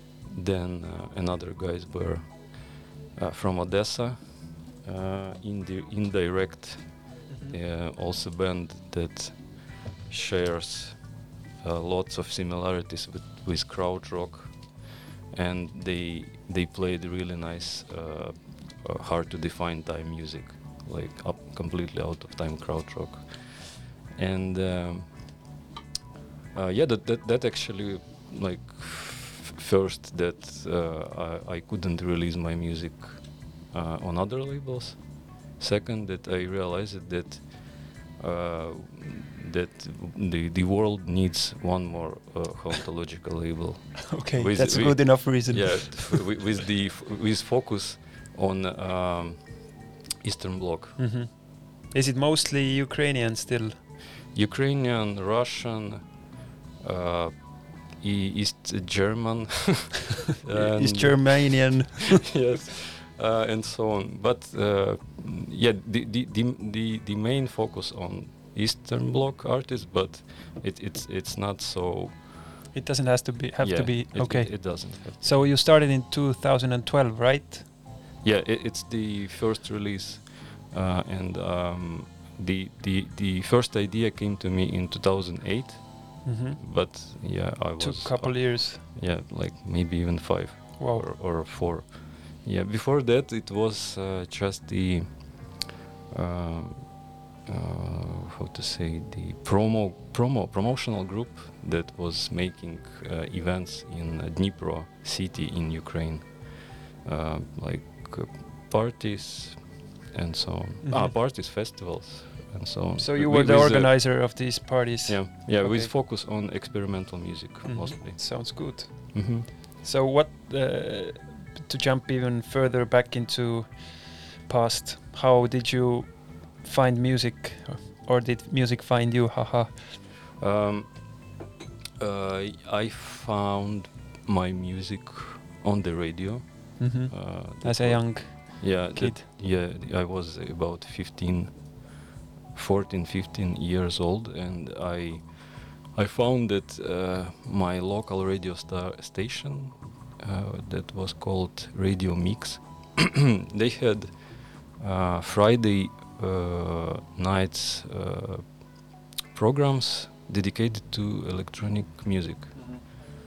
Then uh, another guys were uh, from Odessa, uh, indi- indirect, uh, also band that shares uh, lots of similarities with, with krautrock, and they they played really nice uh, uh, hard to define time music like up completely out of time crowd rock, and um, uh, yeah that, that that actually like first that uh, I, I couldn't release my music uh, on other labels. Second that i realized that uh, that the the world needs one more uh, hauntological label Okay, With- that's a with- good enough reason. yeah f- wi- with the f- with focus on um, eastern bloc Mhm. Is it mostly Ukrainian still? ukrainian russian uh, east german Is and- Germanian? yes, uh, and so on. But uh, yeah, the the the the main focus on Eastern Bloc artists, but it, it's it's not so. It doesn't has to be have yeah, to be it- okay. It, it doesn't. Have so you started in 2012, right? yeah, it, it's the first release, uh, and um, the the the first idea came to me in 2008. Mm-hmm. But yeah, I was Took a couple years. yeah, like maybe even five. Wow. or, or four. Yeah, before that it was uh, just the uh, uh, how to say the promo promo promotional group that was making uh, events in uh, Dnipro city in Ukraine, uh, like uh, parties and so on. Ah, Mhm. parties, festivals, and so on. So you were the uh, organizer of these parties. yeah, yeah, with focus on experimental music Mhm. mostly. Sounds good. hmm So what uh, to jump even further back into past? How did you find music, or, did music find you? Haha. Um, uh, I found my music on the radio. hmm Uh, As a young yeah, kid. yeah, I was about 15, 14, 15 years old, and I I found that uh, my local radio star station uh, that was called Radio Mix. they had uh, Friday uh, nights uh, programs dedicated to electronic music,